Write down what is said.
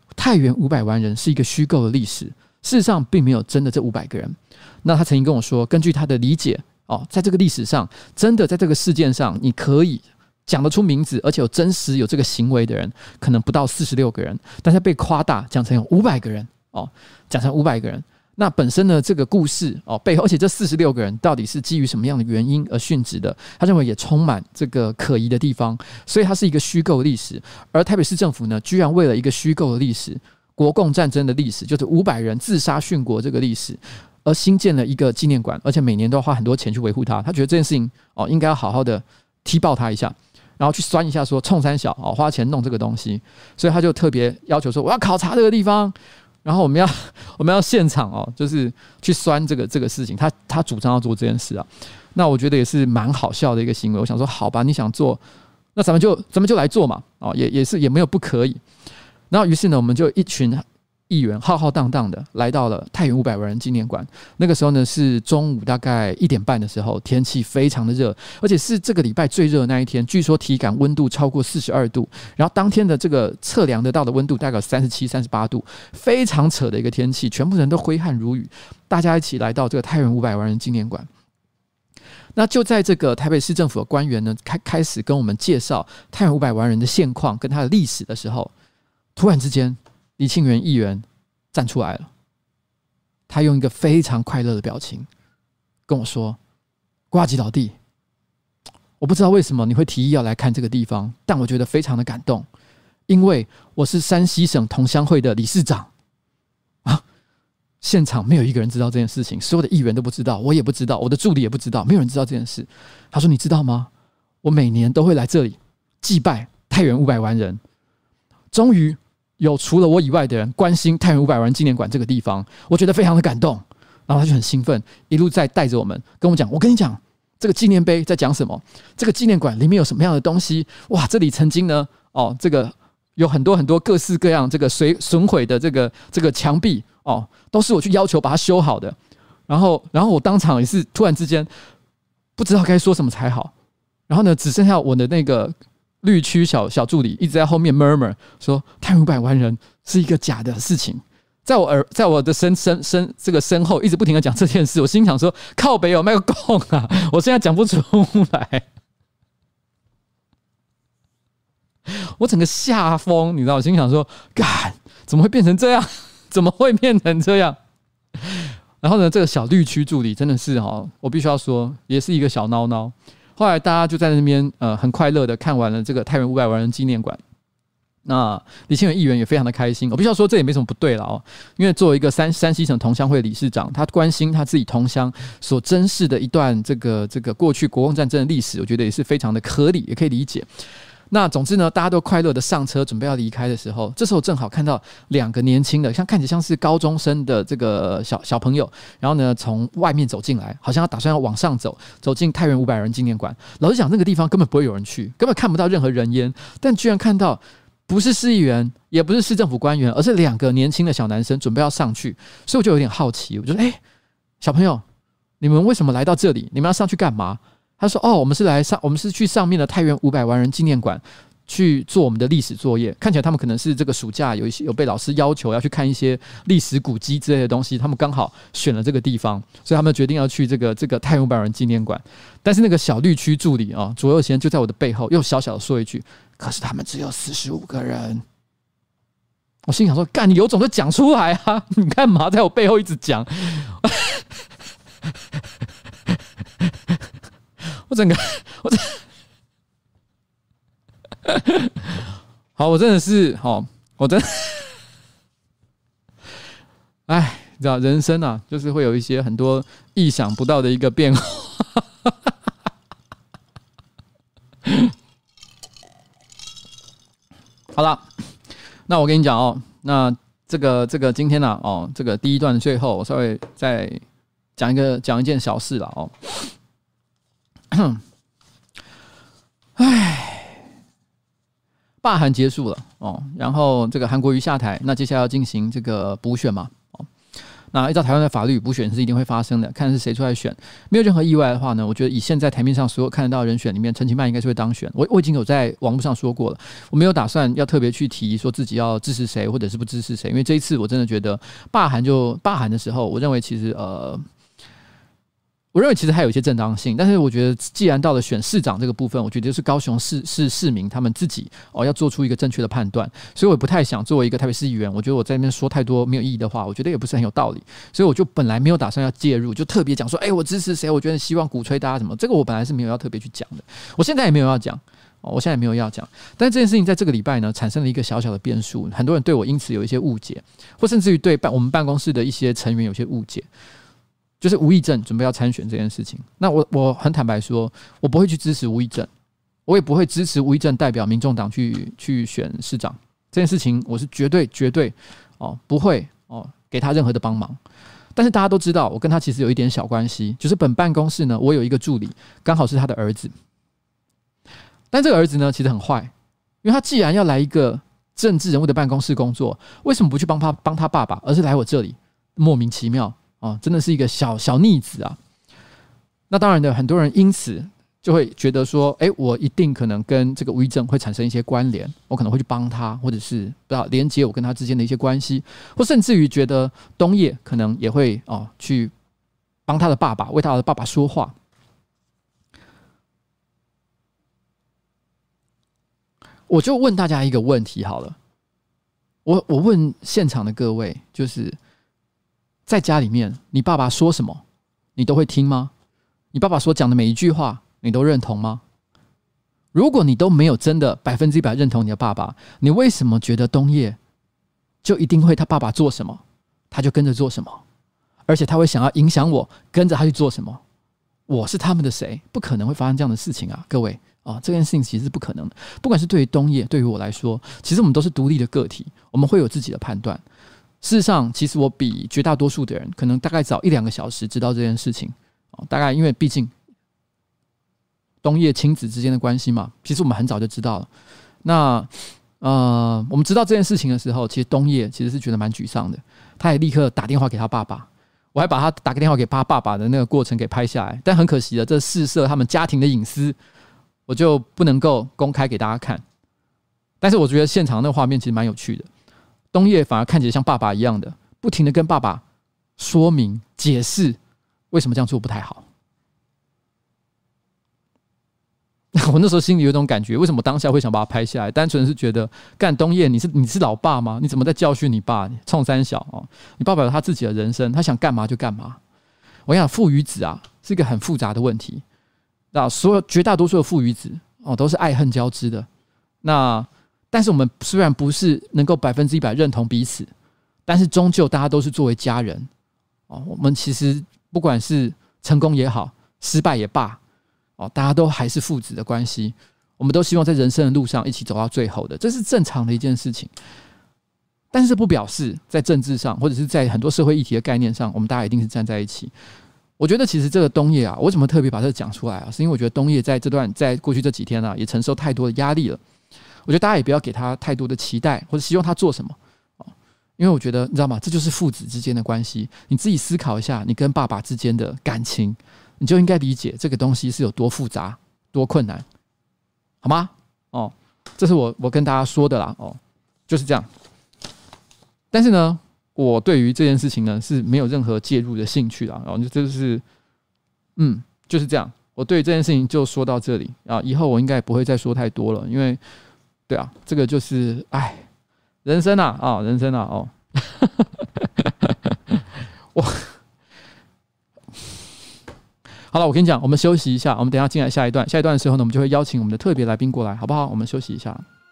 太原五百万人是一个虚构的历史，事实上并没有真的这五百个人。那他曾经跟我说，根据他的理解，哦，在这个历史上，真的在这个事件上，你可以讲得出名字，而且有真实有这个行为的人，可能不到四十六个人，但是被夸大讲成有五百个人，哦，讲成五百个人。那本身呢，这个故事哦背后，而且这四十六个人到底是基于什么样的原因而殉职的？他认为也充满这个可疑的地方，所以它是一个虚构历史。而台北市政府呢，居然为了一个虚构的历史，国共战争的历史，就是五百人自杀殉国这个历史，而新建了一个纪念馆，而且每年都要花很多钱去维护它。他觉得这件事情哦，应该要好好的踢爆他一下，然后去酸一下说冲三小哦，花钱弄这个东西，所以他就特别要求说我要考察这个地方。然后我们要 我们要现场哦，就是去酸这个这个事情，他他主张要做这件事啊，那我觉得也是蛮好笑的一个行为。我想说，好吧，你想做，那咱们就咱们就来做嘛，哦，也也是也没有不可以。然后于是呢，我们就一群议员浩浩荡荡的来到了太原五百万人纪念馆。那个时候呢，是中午大概一点半的时候，天气非常的热，而且是这个礼拜最热的那一天。据说体感温度超过四十二度，然后当天的这个测量得到的温度大概三十七、三十八度，非常扯的一个天气，全部人都挥汗如雨。大家一起来到这个太原五百万人纪念馆。那就在这个台北市政府的官员呢，开开始跟我们介绍太原五百万人的现况跟他的历史的时候，突然之间。李庆元议员站出来了，他用一个非常快乐的表情跟我说：“呱吉老弟，我不知道为什么你会提议要来看这个地方，但我觉得非常的感动，因为我是山西省同乡会的理事长啊！现场没有一个人知道这件事情，所有的议员都不知道，我也不知道，我的助理也不知道，没有人知道这件事。他说：‘你知道吗？我每年都会来这里祭拜太原五百万人，终于。’”有除了我以外的人关心太原五百万纪念馆这个地方，我觉得非常的感动。然后他就很兴奋，一路在带着我们跟我讲：“我跟你讲，这个纪念碑在讲什么？这个纪念馆里面有什么样的东西？哇，这里曾经呢，哦，这个有很多很多各式各样这个损损毁的这个这个墙壁哦，都是我去要求把它修好的。然后，然后我当场也是突然之间不知道该说什么才好。然后呢，只剩下我的那个。”绿区小小助理一直在后面 murmur 说：“太五百万人是一个假的事情。”在我耳，在我的身身身这个身后，一直不停的讲这件事。我心想说：“靠北有没有空啊？我现在讲不出来。”我整个吓疯，你知道？我心想说：“干，怎么会变成这样？怎么会变成这样？”然后呢，这个小绿区助理真的是哈，我必须要说，也是一个小孬孬。后来大家就在那边呃很快乐的看完了这个太原五百万人纪念馆。那李庆元议员也非常的开心。我必须要说，这也没什么不对了哦，因为作为一个山山西省同乡会理事长，他关心他自己同乡所珍视的一段这个这个过去国共战争的历史，我觉得也是非常的合理，也可以理解。那总之呢，大家都快乐的上车，准备要离开的时候，这时候正好看到两个年轻的，像看起来像是高中生的这个小小朋友，然后呢从外面走进来，好像要打算要往上走，走进太原五百人纪念馆。老实讲，那个地方根本不会有人去，根本看不到任何人烟，但居然看到不是市议员，也不是市政府官员，而是两个年轻的小男生准备要上去，所以我就有点好奇，我就说：“哎，小朋友，你们为什么来到这里？你们要上去干嘛？”他说：“哦，我们是来上，我们是去上面的太原五百万人纪念馆去做我们的历史作业。看起来他们可能是这个暑假有一些有被老师要求要去看一些历史古迹之类的东西，他们刚好选了这个地方，所以他们决定要去这个这个太原五百万人纪念馆。但是那个小绿区助理啊，左右贤就在我的背后又小小的说一句：‘可是他们只有四十五个人。’我心想说：‘干，你有种就讲出来啊！你干嘛在我背后一直讲？’我整个，我整，好，我真的是，好，我真，哎，你知道人生啊，就是会有一些很多意想不到的一个变化。好了，那我跟你讲哦，那这个这个今天呢、啊，哦，这个第一段最后，我稍微再讲一个讲一件小事了哦。哼 唉，罢韩结束了哦，然后这个韩国瑜下台，那接下来要进行这个补选嘛？哦，那依照台湾的法律，补选是一定会发生的，看是谁出来选。没有任何意外的话呢，我觉得以现在台面上所有看得到人选里面，陈其迈应该是会当选。我我已经有在网络上说过了，我没有打算要特别去提说自己要支持谁或者是不支持谁，因为这一次我真的觉得罢韩就罢韩的时候，我认为其实呃。我认为其实还有一些正当性，但是我觉得既然到了选市长这个部分，我觉得就是高雄市市市民他们自己哦要做出一个正确的判断，所以我不太想作为一个台北市议员，我觉得我在那边说太多没有意义的话，我觉得也不是很有道理，所以我就本来没有打算要介入，就特别讲说，哎，我支持谁，我觉得希望鼓吹大家什么，这个我本来是没有要特别去讲的，我现在也没有要讲，我现在也没有要讲，但是这件事情在这个礼拜呢产生了一个小小的变数，很多人对我因此有一些误解，或甚至于对办我们办公室的一些成员有些误解。就是吴益政准备要参选这件事情，那我我很坦白说，我不会去支持吴益政，我也不会支持吴益政代表民众党去去选市长这件事情，我是绝对绝对哦不会哦给他任何的帮忙。但是大家都知道，我跟他其实有一点小关系，就是本办公室呢，我有一个助理，刚好是他的儿子。但这个儿子呢，其实很坏，因为他既然要来一个政治人物的办公室工作，为什么不去帮他帮他爸爸，而是来我这里？莫名其妙啊，真的是一个小小逆子啊！那当然的，很多人因此就会觉得说，哎，我一定可能跟这个吴益政会产生一些关联，我可能会去帮他，或者是不知道连接我跟他之间的一些关系，或甚至于觉得东叶可能也会哦去帮他的爸爸，为他的爸爸说话。我就问大家一个问题好了，我我问现场的各位，就是在家里面，你爸爸说什么，你都会听吗？你爸爸所讲的每一句话，你都认同吗？如果你都没有真的百分之一百认同你的爸爸，你为什么觉得东叶就一定会他爸爸做什么，他就跟着做什么，而且他会想要影响我，跟着他去做什么？我是他们的谁？不可能会发生这样的事情啊，各位。啊，这件事情其实是不可能的。不管是对于东叶，对于我来说，其实我们都是独立的个体，我们会有自己的判断。事实上，其实我比绝大多数的人可能大概早一两个小时知道这件事情。啊，大概因为毕竟东叶亲子之间的关系嘛，其实我们很早就知道了。那呃，我们知道这件事情的时候，其实东叶其实是觉得蛮沮丧的。他也立刻打电话给他爸爸，我还把他打个电话给他爸爸的那个过程给拍下来。但很可惜的，这事涉他们家庭的隐私。我就不能够公开给大家看，但是我觉得现场那画面其实蛮有趣的。东叶反而看起来像爸爸一样的，不停的跟爸爸说明解释为什么这样做不太好。我那时候心里有种感觉，为什么当下会想把它拍下来？单纯是觉得，干东叶，你是你是老爸吗？你怎么在教训你爸？冲三小啊！你爸爸有他自己的人生，他想干嘛就干嘛。我跟你讲，父与子啊，是一个很复杂的问题。那所有绝大多数的父与子哦，都是爱恨交织的。那但是我们虽然不是能够百分之一百认同彼此，但是终究大家都是作为家人哦。我们其实不管是成功也好，失败也罢哦，大家都还是父子的关系。我们都希望在人生的路上一起走到最后的，这是正常的一件事情。但是不表示在政治上或者是在很多社会议题的概念上，我们大家一定是站在一起。我觉得其实这个东叶啊，我为什么特别把这讲出来啊？是因为我觉得东叶在这段在过去这几天啊，也承受太多的压力了。我觉得大家也不要给他太多的期待，或者希望他做什么啊？因为我觉得你知道吗？这就是父子之间的关系。你自己思考一下，你跟爸爸之间的感情，你就应该理解这个东西是有多复杂、多困难，好吗？哦，这是我我跟大家说的啦。哦，就是这样。但是呢。我对于这件事情呢是没有任何介入的兴趣的，然后就就是，嗯，就是这样。我对这件事情就说到这里啊，以后我应该也不会再说太多了，因为，对啊，这个就是哎，人生啊啊，人生啊哦，我好了，我跟你讲，我们休息一下，我们等下进来下一段，下一段的时候呢，我们就会邀请我们的特别来宾过来，好不好？我们休息一下，